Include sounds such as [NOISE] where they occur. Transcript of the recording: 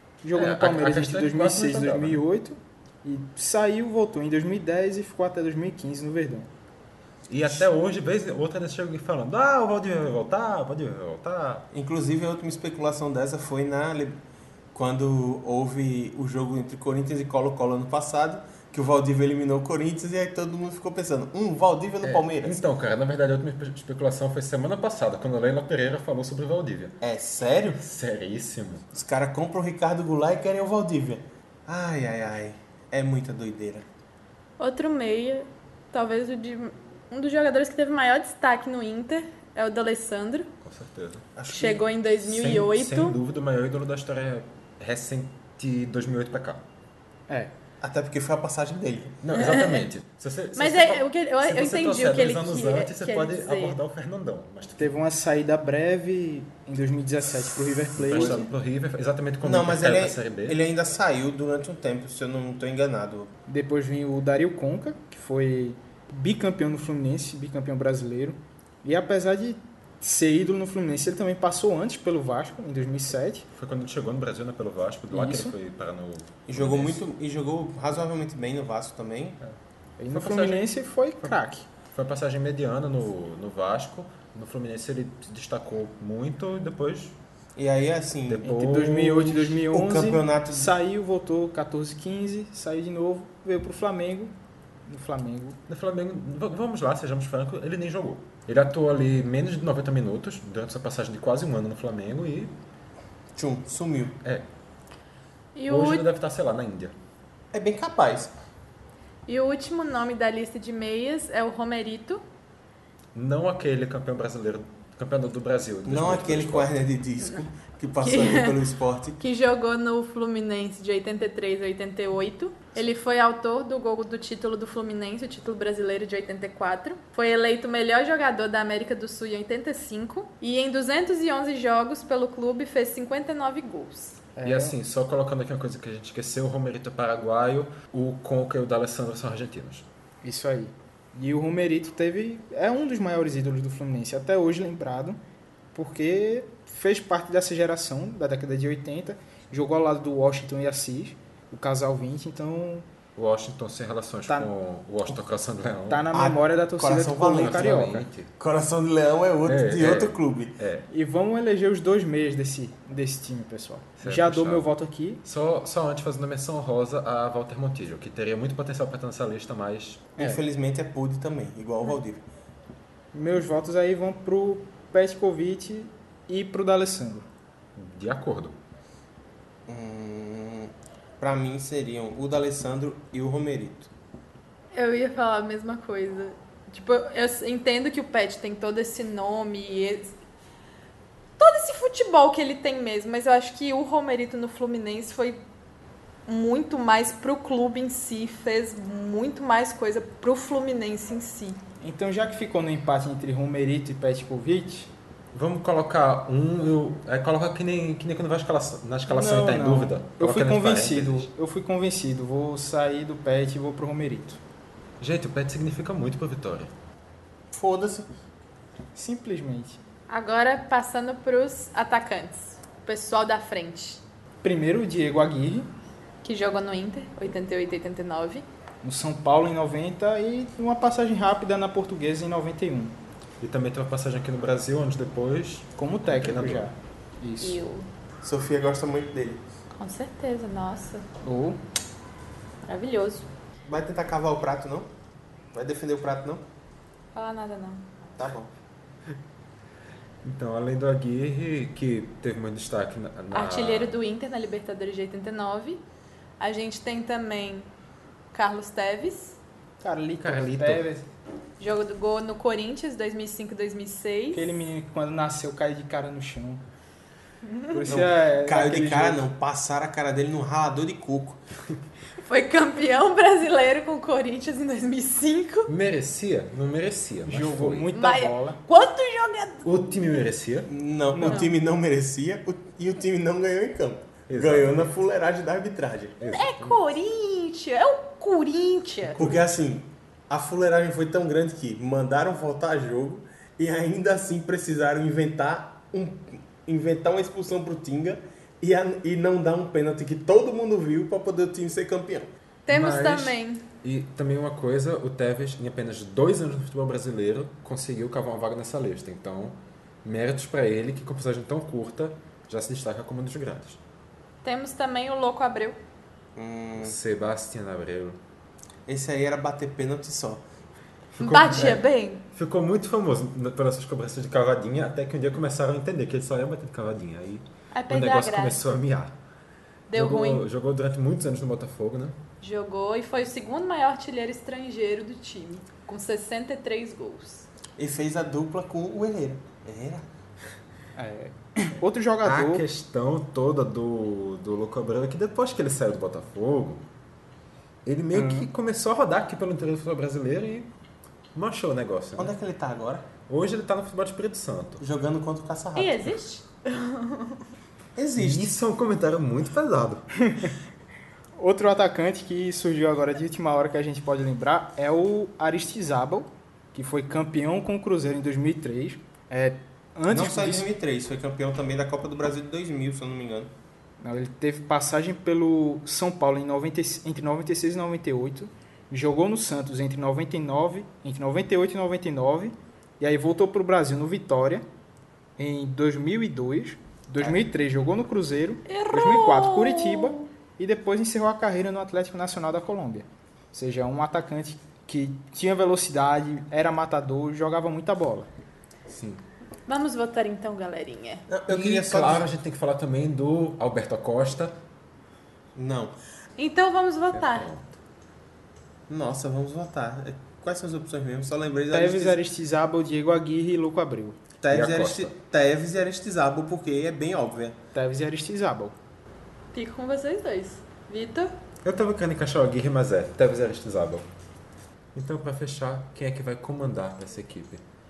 Jogou É, a- no a Palmeiras entre questão é que quase 2006 e não jogava, né? 2008. E saiu, voltou em 2010 e ficou até 2015 no Verdão. E até hoje, vez ou outra, eles chegam falando: Ah, o Valdir vai voltar, o Valdir vai voltar. Inclusive, a última especulação dessa foi na Li- quando houve o jogo entre Corinthians e Colo-Colo ano passado, que o Valdívia eliminou o Corinthians e aí todo mundo ficou pensando, hum, Valdívia no É, Palmeiras. Então, cara, na verdade, a última espe- especulação foi semana passada, quando a Leila Pereira falou sobre o Valdívia. É sério? Seríssimo. Os caras compram o Ricardo Goulart e querem o Valdívia. Ai, ai, ai. É muita doideira. Outro meia, talvez o de, um dos jogadores que teve maior destaque no Inter é o D'Alessandro. Com certeza. Acho que- Chegou em Sem, 2008. sem dúvida, o maior ídolo da história recente de 2008 pra cá. É. Até porque foi a passagem dele. Não, exatamente. se você, se É. Mas você é, tá- o que, eu, se eu você entendi trouxer o que ele dois anos que- antes, você quer pode dizer. abordar o Fernandão. Mas tu Teve uma saída breve em 2017 pro River prestado Plate. pro River, exatamente como Não, mas ele, é- da Série B. ele ainda saiu durante um tempo, se eu não estou enganado. Depois vinha o Dario Conca, que foi bicampeão no Fluminense, bicampeão brasileiro. E apesar de ser ídolo no Fluminense, ele também passou antes pelo Vasco, em 2007. Foi quando ele chegou no Brasil, né, pelo Vasco, de lá Isso. que ele foi para no... E jogou Fluminense. muito. E jogou razoavelmente bem no Vasco também. É. E no Foi passagem- Fluminense foi craque. Foi uma passagem mediana no, no Vasco. No Fluminense ele se destacou muito e depois. E aí, assim. depois Entre 2008 e O 2011, campeonato- saiu, voltou 14, 15, saiu de novo, veio pro Flamengo. No Flamengo, No Flamengo, v- vamos lá, sejamos francos, ele nem jogou. Ele atuou ali menos de 90 minutos durante essa passagem de quase um ano no Flamengo e. Tchum, sumiu. É. E o, hoje ele ú- deve estar, sei lá, na Índia. É bem capaz. é e o último nome da lista de meias é o Romerito. Não aquele campeão brasileiro, campeão do Brasil. de Não 2008, aquele com esporte. hernia de disco [LAUGHS] que passou ali pelo esporte. que jogou no Fluminense de 83 a 88. Ele foi autor do gol do título do Fluminense, o título brasileiro de 84. Foi eleito o melhor jogador da América do Sul em 85. E em 211 jogos pelo clube fez 59 gols. E assim, só colocando aqui uma coisa que a gente esqueceu: o Romerito é paraguaio, o Conca e o D'Alessandro são argentinos. isso aí. E o Romerito teve é um dos maiores ídolos do Fluminense, até hoje lembrado, porque fez parte dessa geração da década de 80, jogou ao lado do Washington e Assis, o casal 20, então Washington sem relações Tá- com o Washington Coração do Leão. tá na Ah, memória da torcida coração do Colônia valente, né? Carioca. Exatamente. Coração do Leão é outro É, de é. outro clube. É. E vamos eleger os dois meias desse, desse time, pessoal. Certo, Já dou fechado. meu voto aqui, Só, só antes fazendo a menção rosa a Walter Montilho, que teria muito potencial para estar nessa lista, mas é É. Infelizmente é pude também, igual o Valdívia. Meus votos aí vão pro Petkovic e pro D'Alessandro. De acordo. Hum, pra mim seriam o D'Alessandro e o Romerito. Eu ia falar a mesma coisa. Tipo, eu s- entendo que o Pet tem todo esse nome e esse- todo esse futebol que ele tem mesmo, mas eu acho que o Romerito no Fluminense foi muito mais pro clube em si, fez muito mais coisa pro Fluminense em si. Então, já que ficou no empate entre Romerito e Petkovic, Vamos colocar um. Eu, aí coloca que nem, que nem quando vai escala- na escalação e tá em dúvida. Eu Coloca fui entre convencido, parênteses. eu fui convencido. Vou sair do Pet e vou pro Romerito. Gente, o pet significa muito pra Vitória. Foda-se. Simplesmente. Agora passando pros atacantes, o pessoal da frente, Primeiro, o Diego Aguirre, que jogou no Inter, 88 e 89. no São Paulo em 90 e uma passagem rápida na Portuguesa em 91, E também tem uma passagem aqui no Brasil, onde depois. como técnico já. E Isso. o. Sofia gosta muito dele. Com certeza, nossa, Ou maravilhoso. Vai tentar cavar o prato, não? Vai defender o prato, não? Falar nada não. Tá bom. Então, além do Aguirre, que teve muito destaque na. na- Artilheiro do Inter na Libertadores de 89. A gente tem também Carlos Teves, Carlito, Carlito. Tevez, jogo do gol no Corinthians 2005-2006. aquele menino que quando nasceu cai de cara no chão. Por isso é Caiu de daquele cara, jeito. não. Passaram a cara dele num ralador de coco. Foi campeão [LAUGHS] brasileiro com o Corinthians em 2005. Merecia? Não merecia. Mas Jogou foi. muita Mas- bola. Quanto jogador! O time merecia. Não, o time não merecia o- e o time não ganhou em campo. Exato. Ganhou na fuleiragem da arbitragem. É Corinthians! É o Corinthians! Porque assim, a fuleiragem foi tão grande que mandaram voltar jogo e ainda assim precisaram inventar, um, inventar uma expulsão pro Tinga e, a- e não dar um pênalti que todo mundo viu pra poder o time ser campeão. Temos Mas- também E também uma coisa, o Tevez, em apenas dois anos no futebol brasileiro, conseguiu cavar uma vaga nessa lista. Então, méritos pra ele, que com passagem tão curta, já se destaca como um dos grandes. temos também o Louco Abreu. Hum. Sebastião Abreu. Hum, Esse aí era bater pênalti só. Batia é, bem? Ficou muito famoso na- pelas suas cobranças de cavadinha, até que um dia começaram a entender que ele só ia bater de cavadinha. Aí Aí o perdeu É a negócio graça. começou a miar. Deu jogou, ruim. Jogou durante muitos anos no Botafogo, né? Jogou e foi o segundo maior artilheiro estrangeiro do time, com 63 gols. E fez a dupla com o Herrera. Herrera? É. Outro A Ah, jogador questão toda do, do Louco Abreu é que depois que ele saiu do Botafogo, ele meio que Hum. começou a rodar aqui pelo interior do futebol brasileiro e manchou o negócio. né? Onde é que ele tá agora? Hoje ele tá no futebol de Espírito Santo. Jogando contra o Caçarrato. E existe? Existe. Isso é um comentário muito pesado. Outro atacante que surgiu agora de última hora que a gente pode lembrar é o Aristizábal, que foi campeão com o Cruzeiro em 2003. É, antes não só em disso, 2003, foi campeão também da Copa do Brasil de 2000, se eu não me engano. não, ele teve passagem pelo São Paulo em 90, entre 96 e 98, jogou no Santos entre 99, entre 98 e 99, e aí voltou para o Brasil no Vitória em 2002, 2003 jogou no Cruzeiro, 2004 Curitiba e depois encerrou a carreira no Atlético Nacional da Colômbia. Ou seja, um atacante que tinha velocidade, era matador, jogava muita bola. Sim. Vamos votar então, galerinha. Não, eu e, queria é só claro, a dizer- gente tem que falar também do Alberto Acosta. Não. Então vamos votar. Nossa, vamos votar. Quais são as opções mesmo? Só lembrei da Tevez, Aristiz- Aristizábal, Diego Aguirre e Luco Abreu. Tevez E e a Aristi- Tevez e Aristizábal, porque é bem óbvia. Tevez e Aristizábal. Fico com vocês dois. Vitor, Eu tava querendo encaixar o Aguirre, mas é, Tevez e Aristizábal. Então, pra fechar, quem é que vai comandar essa equipe?